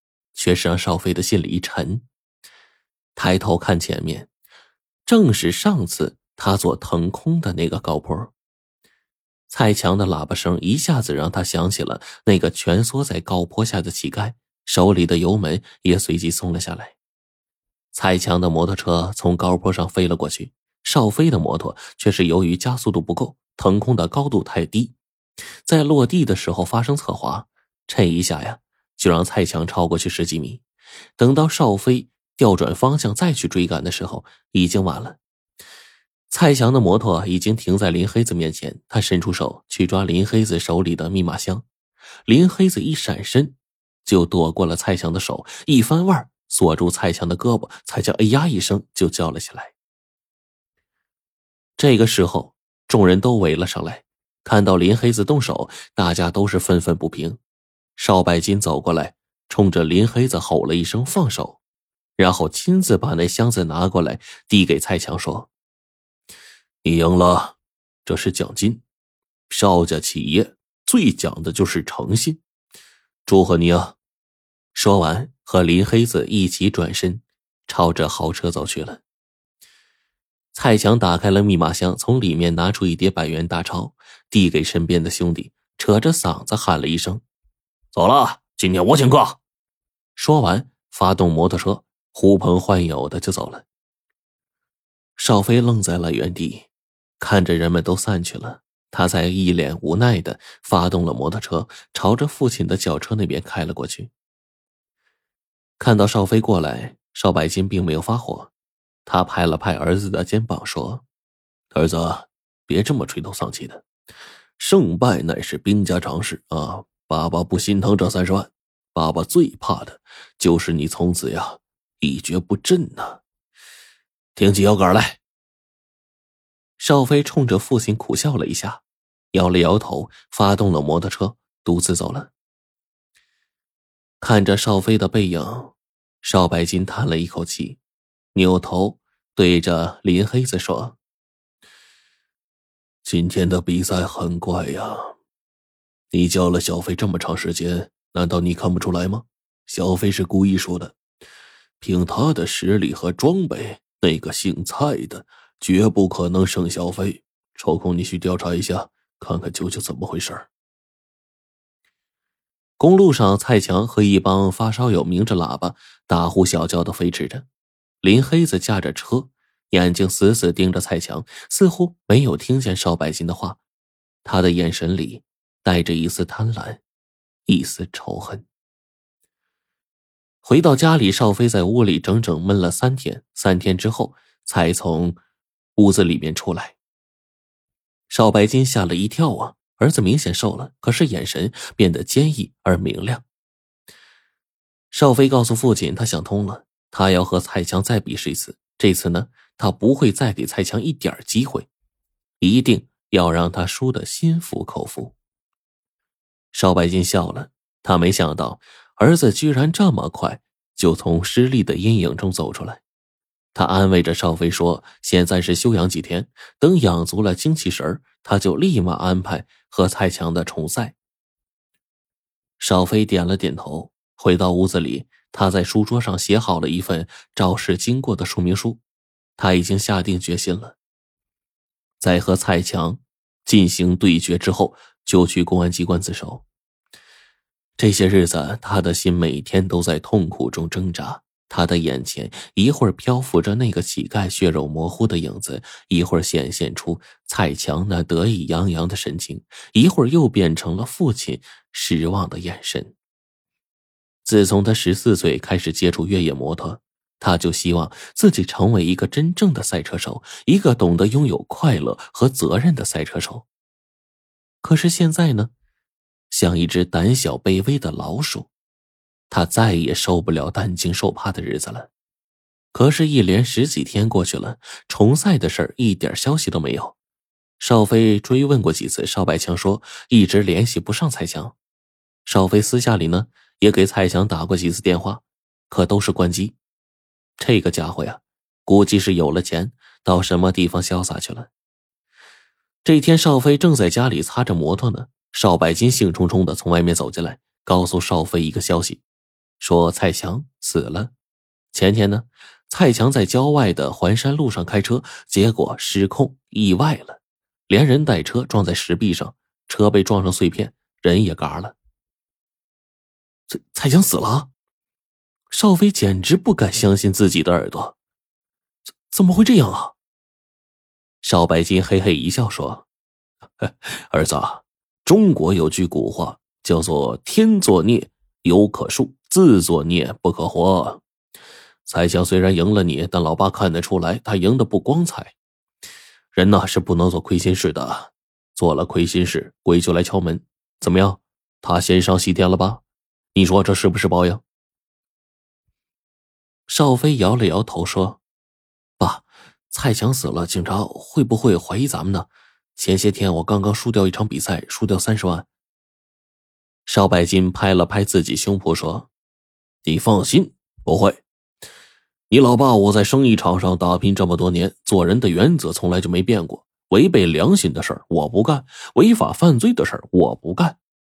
却是让少飞的心里一沉。抬头看前面，正是上次他做腾空的那个高坡。蔡强的喇叭声一下子让他想起了那个蜷缩在高坡下的乞丐，手里的油门也随即松了下来。蔡强的摩托车从高坡上飞了过去，邵飞的摩托却是由于加速度不够，腾空的高度太低，在落地的时候发生侧滑，这一下呀，就让蔡强超过去十几米。等到邵飞调转方向再去追赶的时候，已经晚了。蔡强的摩托已经停在林黑子面前，他伸出手去抓林黑子手里的密码箱，林黑子一闪身，就躲过了蔡强的手，一翻腕锁住蔡强的胳膊。蔡强哎呀一声就叫了起来。这个时候，众人都围了上来，看到林黑子动手，大家都是愤愤不平。邵百金走过来，冲着林黑子吼了一声“放手”，然后亲自把那箱子拿过来，递给蔡强说。你赢了，这是奖金。邵家企业最讲的就是诚信，祝贺你啊！说完，和林黑子一起转身，朝着豪车走去了。蔡强打开了密码箱，从里面拿出一叠百元大钞，递给身边的兄弟，扯着嗓子喊了一声：“走了，今天我请客。”说完，发动摩托车，呼朋唤友的就走了。邵飞愣在了原地。看着人们都散去了，他才一脸无奈的发动了摩托车，朝着父亲的轿车那边开了过去。看到邵飞过来，邵白金并没有发火，他拍了拍儿子的肩膀说：“儿子，别这么垂头丧气的，胜败乃是兵家常事啊！爸爸不心疼这三十万，爸爸最怕的就是你从此呀一蹶不振呐！挺起腰杆来。”邵飞冲着父亲苦笑了一下，摇了摇头，发动了摩托车，独自走了。看着邵飞的背影，邵白金叹了一口气，扭头对着林黑子说：“今天的比赛很怪呀，你教了小飞这么长时间，难道你看不出来吗？小飞是故意说的，凭他的实力和装备，那个姓蔡的。”绝不可能胜小飞，抽空你去调查一下，看看究竟怎么回事。公路上，蔡强和一帮发烧友鸣着喇叭，大呼小叫的飞驰着。林黑子驾着车，眼睛死死盯着蔡强，似乎没有听见邵百金的话。他的眼神里带着一丝贪婪，一丝仇恨。回到家里，邵飞在屋里整整闷了三天，三天之后才从。屋子里面出来，邵白金吓了一跳啊！儿子明显瘦了，可是眼神变得坚毅而明亮。邵飞告诉父亲，他想通了，他要和蔡强再比试一次。这次呢，他不会再给蔡强一点机会，一定要让他输得心服口服。邵白金笑了，他没想到儿子居然这么快就从失利的阴影中走出来。他安慰着邵飞说：“现在是休养几天，等养足了精气神他就立马安排和蔡强的重赛。”邵飞点了点头，回到屋子里，他在书桌上写好了一份肇事经过的说明书。他已经下定决心了，在和蔡强进行对决之后，就去公安机关自首。这些日子，他的心每天都在痛苦中挣扎。他的眼前一会儿漂浮着那个乞丐血肉模糊的影子，一会儿显现出蔡强那得意洋洋的神情，一会儿又变成了父亲失望的眼神。自从他十四岁开始接触越野摩托，他就希望自己成为一个真正的赛车手，一个懂得拥有快乐和责任的赛车手。可是现在呢，像一只胆小卑微的老鼠。他再也受不了担惊受怕的日子了。可是，一连十几天过去了，重赛的事儿一点消息都没有。邵飞追问过几次，邵百强说一直联系不上蔡强。邵飞私下里呢，也给蔡强打过几次电话，可都是关机。这个家伙呀，估计是有了钱，到什么地方潇洒去了。这天，邵飞正在家里擦着摩托呢，邵百金兴冲冲的从外面走进来。告诉邵飞一个消息，说蔡强死了。前天呢，蔡强在郊外的环山路上开车，结果失控意外了，连人带车撞在石壁上，车被撞成碎片，人也嘎了。蔡蔡强死了，邵飞简直不敢相信自己的耳朵，怎怎么会这样啊？邵白金嘿嘿一笑说：“ 儿子，中国有句古话，叫做‘天作孽犹可恕，自作孽不可活’。蔡强虽然赢了你，但老爸看得出来，他赢的不光彩。人呐，是不能做亏心事的，做了亏心事，鬼就来敲门。怎么样？他先上西天了吧？你说这是不是报应？”邵飞摇了摇头说：“爸。”蔡强死了，警察会不会怀疑咱们呢？前些天我刚刚输掉一场比赛，输掉三十万。邵百金拍了拍自己胸脯说：“你放心，不会。你老爸我在生意场上打拼这么多年，做人的原则从来就没变过。违背良心的事儿我不干，违法犯罪的事儿我不干。